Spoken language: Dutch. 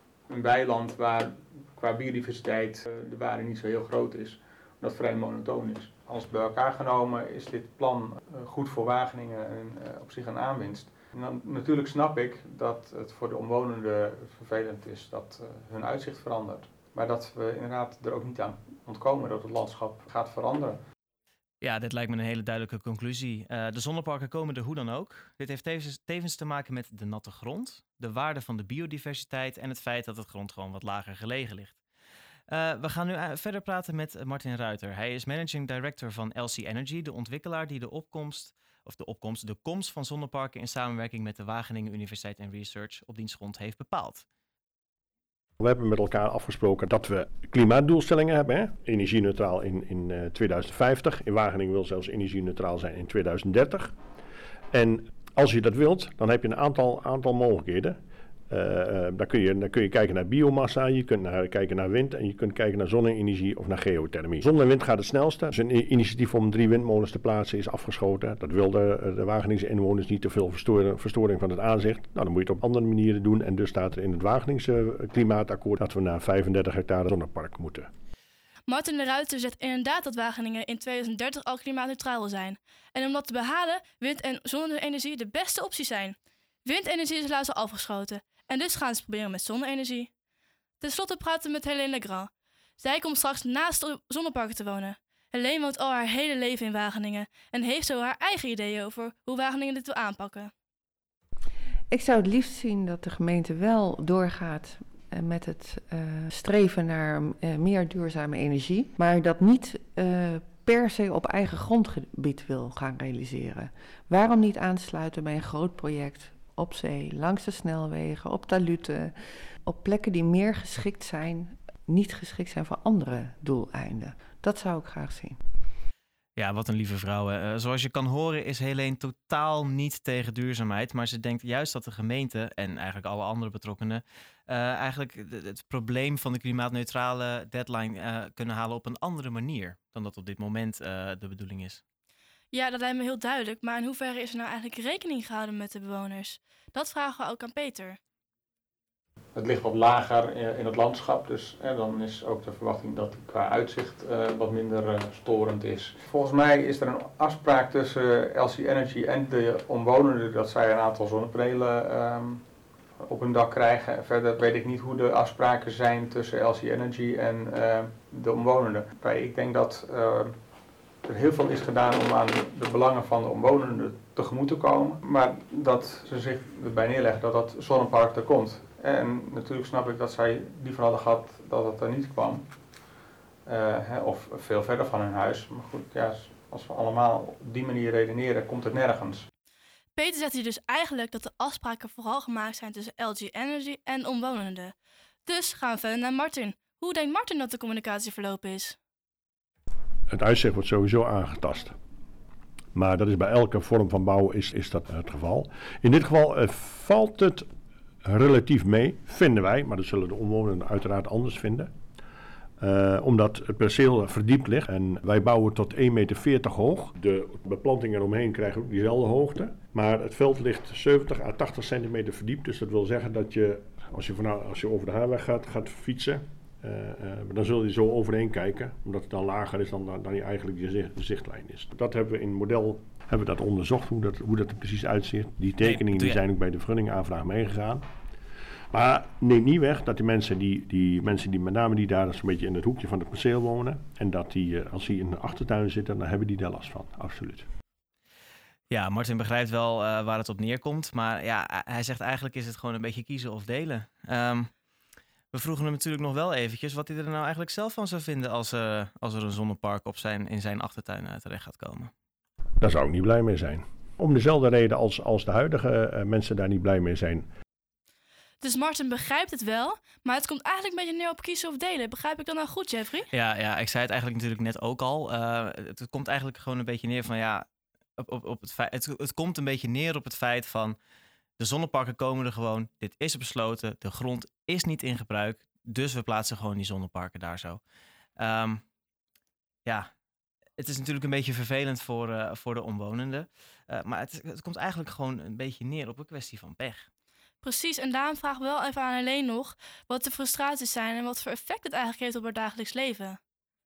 een weiland waar qua biodiversiteit de waarde niet zo heel groot is. Dat vrij monotoon is. Alles bij elkaar genomen is dit plan eh, goed voor Wageningen en eh, op zich een aanwinst. En dan, natuurlijk snap ik dat het voor de omwonenden vervelend is dat eh, hun uitzicht verandert. Maar dat we inderdaad er ook niet aan ontkomen dat het landschap gaat veranderen. Ja, dit lijkt me een hele duidelijke conclusie. Eh, de zonneparken komen er hoe dan ook. Dit heeft tevens, tevens te maken met de natte grond, de waarde van de biodiversiteit en het feit dat het grond gewoon wat lager gelegen ligt. Eh, we gaan nu eh, verder praten met eh, Martin Ruiter. Hij is managing director van LC Energy, de ontwikkelaar die de opkomst, of de opkomst, de komst van zonneparken in samenwerking met de Wageningen Universiteit en Research op diens grond heeft bepaald. We hebben met elkaar afgesproken dat we klimaatdoelstellingen hebben. Hè? Energie-neutraal in, in eh, 2050. In Wageningen wil zelfs energie-neutraal zijn in 2030. En als je dat wilt, dan heb je een aantal, aantal mogelijkheden. Eh, eh, dan, kun je, dan kun je kijken naar biomassa, je kunt naar, kijken naar wind en je kunt kijken naar zonne-energie of naar geothermie. Zon en wind gaat het snelste. Dus een initiatief om drie windmolens te plaatsen is afgeschoten. Dat wilden eh, de Wageningse inwoners niet te veel verstoring van het aanzicht. Nou, dan moet je het op andere manieren doen. En dus staat er in het Wageningse eh, klimaatakkoord dat we naar 35 hectare zonnepark moeten. Martin de Ruiter zegt inderdaad dat Wageningen in 2030 al klimaatneutraal wil zijn. En om dat te behalen, wind- en zonne-energie de beste opties zijn. Windenergie is laatst al afgeschoten. En dus gaan ze proberen met zonne-energie. Ten slotte praten we met Helene Legrand. Zij komt straks naast zonneparken te wonen. Helene woont al haar hele leven in Wageningen en heeft zo haar eigen ideeën over hoe Wageningen dit wil aanpakken. Ik zou het liefst zien dat de gemeente wel doorgaat eh, met het uh, streven naar uh, meer duurzame energie, maar dat niet per se op eigen grondgebied wil gaan realiseren. Waarom niet aansluiten bij een groot project op zee, langs de snelwegen, op taluten, op plekken die meer geschikt zijn, niet geschikt zijn voor andere doeleinden? Dat zou ik graag zien. Ja, wat een lieve vrouw. Uh, zoals je kan horen is Helene totaal niet tegen duurzaamheid. Maar ze denkt juist dat de gemeente en eigenlijk alle andere betrokkenen... Uh, eigenlijk het, probleem van de klimaatneutrale deadline uh, kunnen halen op een andere manier... dan dat op dit moment de bedoeling is. Ja, dat lijkt me heel duidelijk. Maar in hoeverre is er nou eigenlijk rekening gehouden met de bewoners? Dat vragen we ook aan Peter. Het ligt wat lager in het landschap, dus hè, dan is ook de verwachting dat het qua uitzicht uh, wat minder uh, storend is. Volgens mij is er een afspraak tussen LC Energy en de omwonenden dat zij een aantal zonnepanelen um, op hun dak krijgen. Verder weet ik niet hoe de afspraken zijn tussen LC Energy en uh, de omwonenden. Ik denk dat er heel veel is gedaan om aan de belangen van de omwonenden tegemoet te komen, maar dat ze zich erbij neerleggen dat dat zonnepark er komt. En natuurlijk snap ik dat zij liever hadden gehad dat het er niet kwam. Uh, hè, of veel verder van hun huis. Maar goed, ja, als we allemaal op die manier redeneren, komt het nergens. Peter zegt hier dus eigenlijk dat de afspraken vooral gemaakt zijn tussen LG Energy en omwonenden. Dus gaan we verder naar Martin. Hoe denkt Martin dat de communicatie verlopen is? Het uitzicht wordt sowieso aangetast. Maar dat is bij elke vorm van bouw is, is dat het geval. In dit geval uh, valt het relatief mee, vinden wij, maar dat zullen de omwonenden uiteraard anders vinden. Uh, omdat het perceel verdiept ligt en wij bouwen tot 1,40 meter hoog. De beplantingen eromheen krijgen ook diezelfde hoogte. Maar het veld ligt 70 à 80 centimeter verdiept. Dus dat wil zeggen dat je, als je, vanaf, als je over de haarweg gaat, gaat fietsen, uh, uh, dan zul je zo overheen kijken. Omdat het dan lager is dan, dan, dan je eigenlijk je zicht, zichtlijn is. Dat hebben we in het model hebben we dat onderzocht, hoe dat, hoe dat er precies uitziet. Die tekeningen die zijn ook bij de vergunningaanvraag meegegaan. Maar neem niet weg dat die mensen die, die mensen die met name die daar zo'n beetje in het hoekje van het perceel wonen. En dat die, als die in de achtertuin zitten, dan hebben die daar last van. Absoluut. Ja, Martin begrijpt wel uh, waar het op neerkomt. Maar ja, hij zegt eigenlijk is het gewoon een beetje kiezen of delen. Um, we vroegen hem natuurlijk nog wel eventjes wat hij er nou eigenlijk zelf van zou vinden als, uh, als er een zonnepark op zijn, in zijn achtertuin uh, terecht gaat komen. Daar zou ik niet blij mee zijn. Om dezelfde reden als, als de huidige uh, mensen daar niet blij mee zijn. Dus Martin begrijpt het wel, maar het komt eigenlijk een beetje neer op kiezen of delen. Begrijp ik dan nou goed, Jeffrey? Ja, ja ik zei het eigenlijk natuurlijk net ook al. Uh, het, het, komt eigenlijk gewoon een beetje neer van ja, op, op, op het, feit, het, het komt een beetje neer op het feit van de zonneparken komen er gewoon. Dit is besloten. De grond is niet in gebruik. Dus we plaatsen gewoon die zonneparken daar zo. Um, ja, het is natuurlijk een beetje vervelend voor, uh, voor de omwonenden. Uh, maar het, het komt eigenlijk gewoon een beetje neer op een kwestie van pech. Precies, en daarom vraag ik wel even aan alleen nog wat de frustraties zijn en wat voor effect het eigenlijk heeft op haar dagelijks leven.